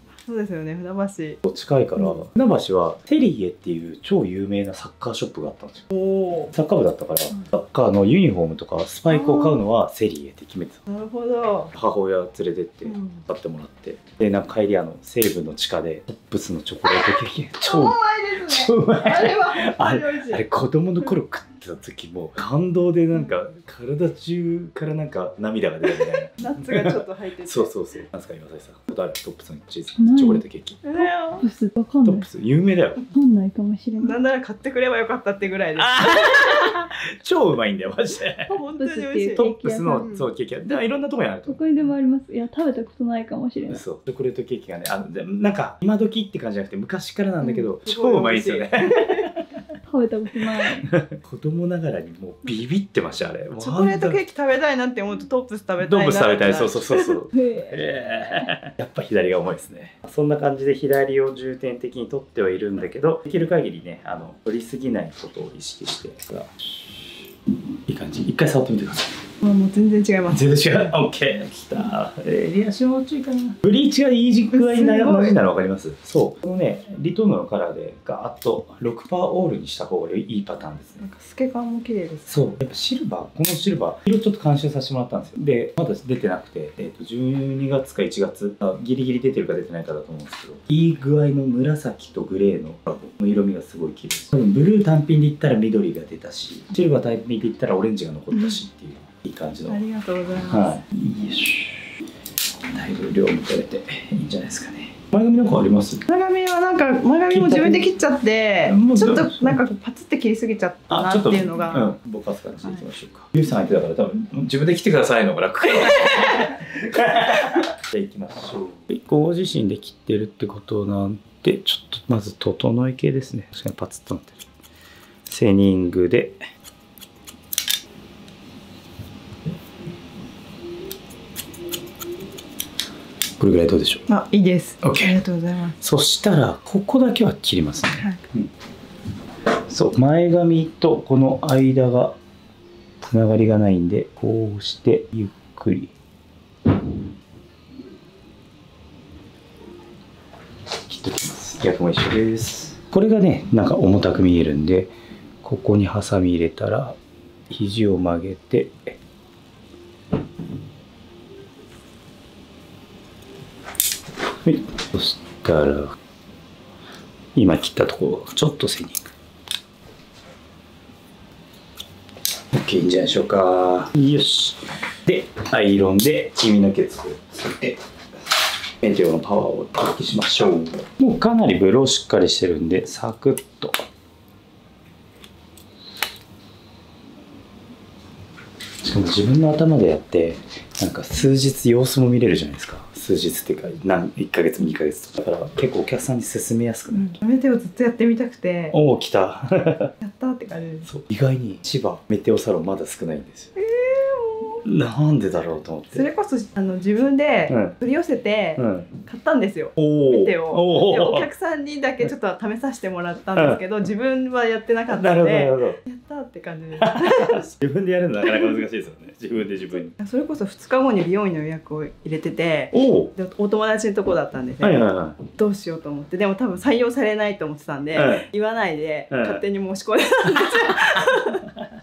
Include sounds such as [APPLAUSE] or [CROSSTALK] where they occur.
そうですよね船近いから、うん。船橋はテリエっていう超有名なサッカーショップがあったんですよ。サッカー部だったから、うん。サッカーのユニフォームとかスパイクを買うのはセリエって決めてた。なるほど。母親連れてってうん。買ってもらって、でなんか帰りあの西部の地下でトップスのチョコレートケーキ。超超うまいですね。超うまい。あれあれ子供の頃食ってた時も [LAUGHS] 感動でなんか体中からなんか涙が出るみたいナッツがちょっと入ってて。なそうそうそう。なんですか今井さん。トップスのチーズ。チョコレートケーキ。トップスわかんない。わトップス有名だよ。かんないかもしれな。ないんなら買ってくればよかったってぐらいです。超うまいんだよマジで。[LAUGHS] 本当に美味しい。トップスのうん。そうケーキはでもいろんなとこにあると思どこにでもあります。いや、食べたことないかもしれない。うそう。チョコレートケーキがねあなんか今時って感じじゃなくて昔からなんだけど、うん。超うまいですよね食べたことない。[LAUGHS] 子供ながらにもうビビってましたあれ。も [LAUGHS] うチョコレートケーキ食べたいなって思うとトップス食べたいなトップス食べたい。そううそうそうそう。え。ー [LAUGHS] やっぱ左が重いですね。そんな感じで左を重点的に取ってはいるんだけどできる限りねあの取りすぎないことを意識して。いい感じ。一回触ってみてくださいもう全然違います。全然違う。OK きた。えー襟足もうちょいかな。ブリーチがいい具合にない馴染んだの分かります？そう。このねリトーヌのカラーでガーッと6%オールにした方がいいパターンですね。なんか透け感も綺麗ですそう。やっぱシルバーこのシルバー色ちょっと監修させてもらったんですよ。でまだ出てなくて、えー、と12月か1月あギリギリ出てるか出てないかだと思うんですけどいい具合の紫とグレーの色味がすごい綺麗です。多分ブルー単品で言ったら緑が出たしシルバー単品で言ったらオレンジが残ったしっていう、いい感じのありがとうございます、はいだいぶ量も取れていいんじゃないですかね前髪なんかあります？前髪はなんか前髪も自分で切っちゃってもうちょっとなんかパツって切りすぎちゃったなっていうのが、うん、ぼかす感じでいきましょうか。ゆうさん相手だから多分自分で来てくださいの方が楽。[LAUGHS] じゃあ行きましょう。ご自身で切ってるってことなんで、ちょっとまず整え系ですね。確かにパツッとなってる。セニングで。これぐらいどうでしょう？あいいです、OK ありがとうございます。そしたらここだけは切りますね、はい。うん。そう前髪とこの間がつながりがないんでこうしてゆっくり。切っときます。逆も一緒ですこれがねなんか重たく見えるんでここにハサミ入れたら肘を曲げてい、そしたら今切ったところちょっとセニング OK いいんじゃないでしょうか。よし。でアイロンで耳の毛つくってメテオのパワーを発揮しましょう。もうかなりブローしっかりしてるんでサクッと。しかも自分の頭でやってなんか数日様子も見れるじゃないですか数日っていうか何1ヶ月2ヶ月とか。だから結構お客さんに勧めやすくなる、メテオずっとやってみたくて。おお来た。[LAUGHS] やったって感じです。そう。意外に千葉メテオサロンまだ少ないんですよ、なんでだろうと思って。それこそあの自分でうん。取り寄せてうん、買ったんですよ、おメテオおでおお客さんにだけちょっと試させてもらったんですけど自分はやってなかったなるほどのでやったって感じです。[LAUGHS] 自分でやるのなかなか難しいですよね。自分で自分に。それこそ2日後に美容院の予約を入れてておおでお友達のとこだったんですね、はいはいはどうしようと思って。でも多分採用されないと思ってたんで、うん。言わないでうん。勝手に申し込んでたんですよ。[LAUGHS]